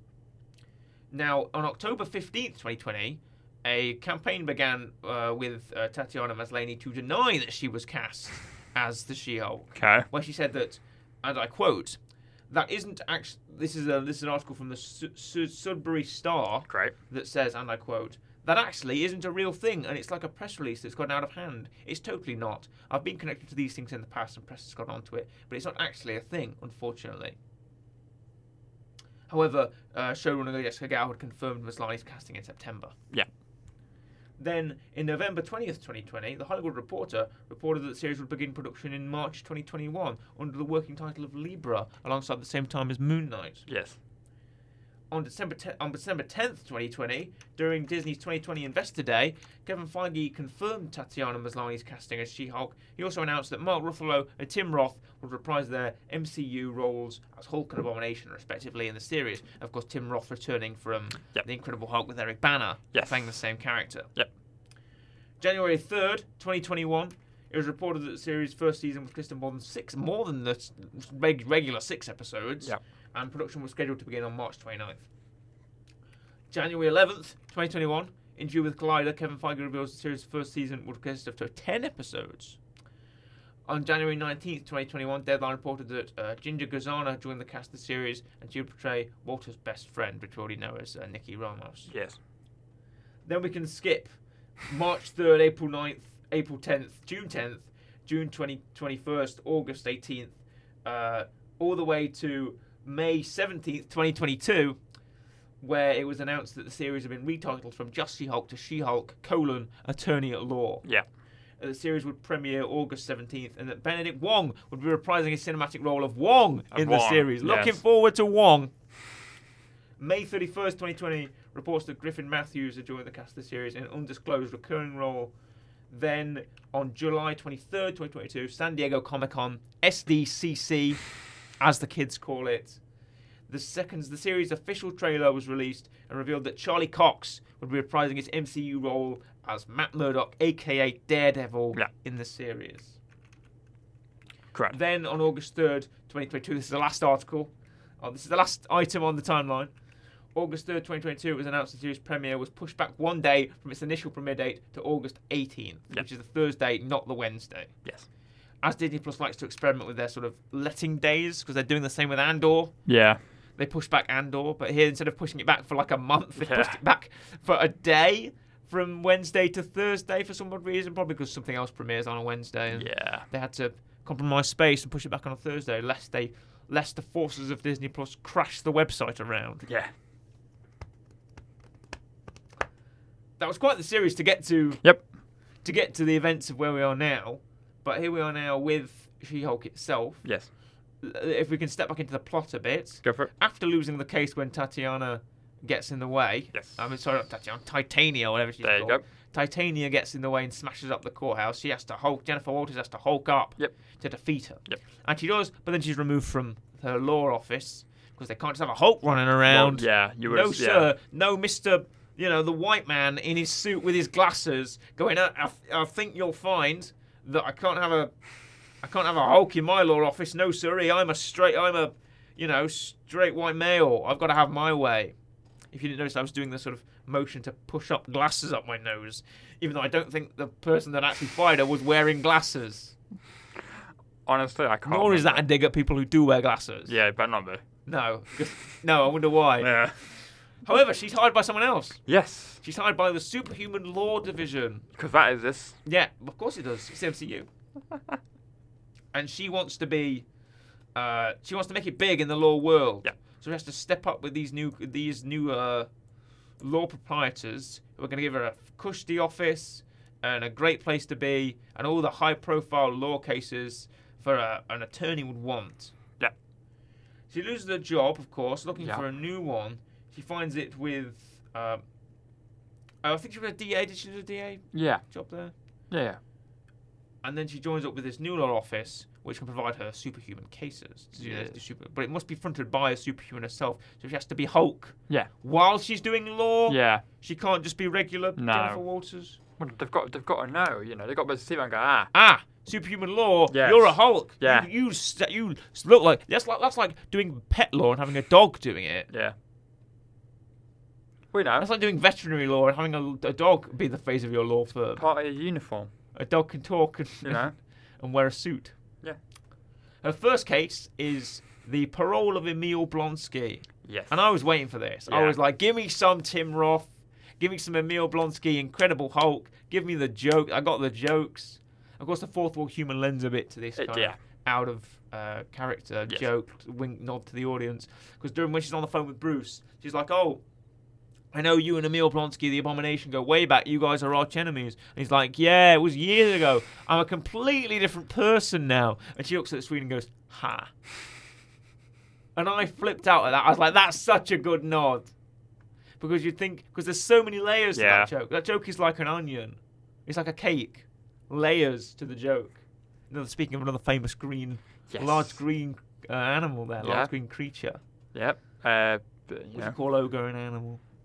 Now, on October 15th, 2020, a campaign began uh, with uh, Tatiana Maslany to deny that she was cast as the She-Hulk, Okay. where she said that, and I quote, "That isn't actually." This is a this is an article from the Su- Su- Sudbury Star Great. that says, and I quote, that actually isn't a real thing and it's like a press release that's gone out of hand. It's totally not. I've been connected to these things in the past and press has gone onto it, but it's not actually a thing, unfortunately. However, uh, showrunner Jessica Goward confirmed Maslany's casting in September. Yeah. Then, in November 20th, 2020, The Hollywood Reporter reported that the series would begin production in March 2021 under the working title of Libra, alongside the same time as Moon Knight. Yes. On December, te- on December 10th, 2020, during Disney's 2020 Investor Day, Kevin Feige confirmed Tatiana Maslany's casting as She Hulk. He also announced that Mark Ruffalo and Tim Roth would reprise their MCU roles as Hulk and Abomination, respectively, in the series. Of course, Tim Roth returning from Yep. The Incredible Hulk with Eric Banner, Yes. playing the same character. Yep. January 3rd, 2021, it was reported that the series' first season was listed more than six, more than the s- reg- regular six episodes, Yep. and production was scheduled to begin on March 29th. January 11th, 2021, in Due with Collider, Kevin Feige reveals the series' first season would consist of to- 10 episodes. On January 19th, 2021, Deadline reported that uh, Ginger Gazana joined the cast of the series and she would portray Walter's best friend, which we already know as uh, Nikki Ramos. Yes. Then we can skip March 3rd, April 9th, April 10th, June 10th, June 20, 21st, August 18th, uh, all the way to May 17th, 2022, where it was announced that the series had been retitled from Just She-Hulk to She-Hulk, colon, Attorney at Law. Yeah. Uh, The series would premiere August 17th, and that Benedict Wong would be reprising his cinematic role of Wong Of in the Wong, series. Looking yes. forward to Wong. May 31st, 2020, reports that Griffin Matthews had joined the cast of the series in an undisclosed recurring role. Then on July 23rd, 2022, San Diego Comic Con, SDCC, as the kids call it. The seconds the series' official trailer was released and revealed that Charlie Cox would be reprising his MCU role as Matt Murdock, aka Daredevil, Yeah. in the series. Correct. Then on August 3rd, 2022, this is the last article. Oh, this is the last item on the timeline. August 3rd, 2022, it was announced the series premiere was pushed back one day from its initial premiere date to August 18th, Yeah. which is the Thursday, not the Wednesday. Yes. As Disney Plus likes to experiment with their sort of letting days, because they're doing the same with Andor. Yeah. They pushed back Andor, but here instead of pushing it back for like a month, they Yeah. pushed it back for a day from Wednesday to Thursday for some odd reason, probably because something else premieres on a Wednesday. and- Yeah. they had to compromise space and push it back on a Thursday, lest they, lest the forces of Disney Plus crash the website around. Yeah. That was quite the series to get to, Yep. to get to the events of where we are now. But here we are now with She-Hulk itself. Yes. L- If we can step back into the plot a bit, Go for it. after losing the case when Tatiana gets in the way. Yes. I mean, sorry, not Tatiana, Titania, whatever she's There you called. go. Titania gets in the way and smashes up the courthouse. She has to Hulk. Jennifer Walters has to Hulk up Yep. to defeat her. Yep. And she does, but then she's removed from her law office because they can't just have a Hulk running around. Well, yeah. You were. no, yeah. sir. No, Mr. You know, the white man in his suit with his glasses going, I, I, I think you'll find that I can't have a. I can't have a Hulk in my law office. No, sirree. I'm a straight. I'm a, you know, straight white male. I've got to have my way. If you didn't notice, I was doing the sort of motion to push up glasses up my nose, even though I don't think the person that actually fired her was wearing glasses. Honestly, I can't. Nor is that a remember. dig at people who do wear glasses. Oh, Yeah, but not me. No. No, I wonder why. Yeah. However, she's hired by someone else. Yes. She's hired by the Superhuman Law Division. Because that is this. Yeah, of course it does. It's MCU. and she wants to be, uh, she wants to make it big in the law world. Yeah. So she has to step up with these new these new uh, law proprietors who are going to give her a cushy office and a great place to be and all the high profile law cases for a, an attorney would want. Yeah. She loses her job, of course, looking Yeah. for a new one. She finds it with. Uh, oh, I think she was a DA. Did she do a DA Yeah. job there? Yeah. yeah. and then she joins up with this new law office, which can provide her superhuman cases. So, you know, Yeah. the super- but it must be fronted by a superhuman herself, so she has to be Hulk. Yeah. While she's doing law, Yeah. she can't just be regular No. Jennifer Walters. Well, they've got. They've got to know. You know. They've got to see and go. Ah. Ah, superhuman law. Yes. You're a Hulk. Yeah. You you, st- you s- look like that's like that's like doing pet law and having a dog doing it. Yeah. We know. That's like doing veterinary law and having a, a dog be the face of your law firm. Part of your uniform. A dog can talk and You know. and wear a suit. Yeah. Her first case is the parole of Emil Blonsky. yes. Uh, And I was waiting for this. I Yeah. was like, give me some Tim Roth. Give me some Emil Blonsky, Incredible Hulk. Give me the joke. I got the jokes. Of course, the fourth wall human lends a bit to this Uh, kind yeah. of out of uh, character Yes. joke, wink, nod to the audience. Because during when she's on the phone with Bruce, she's like, "Oh, I know you and Emil Blonsky, the Abomination, go way back. You guys are arch enemies. And he's like, Yeah, it was years ago. I'm a completely different person now. And she looks at the screen and goes, Ha. And I flipped out at that. I was like, That's such a good nod. Because you think, because there's so many layers Yeah. to that joke. That joke is like an onion, it's like a cake. Layers to the joke. Another, speaking of another famous green, Yes. large green uh, animal there, Yeah. large green creature. Yep. Uh, but, you Would you know, call ogre an animal?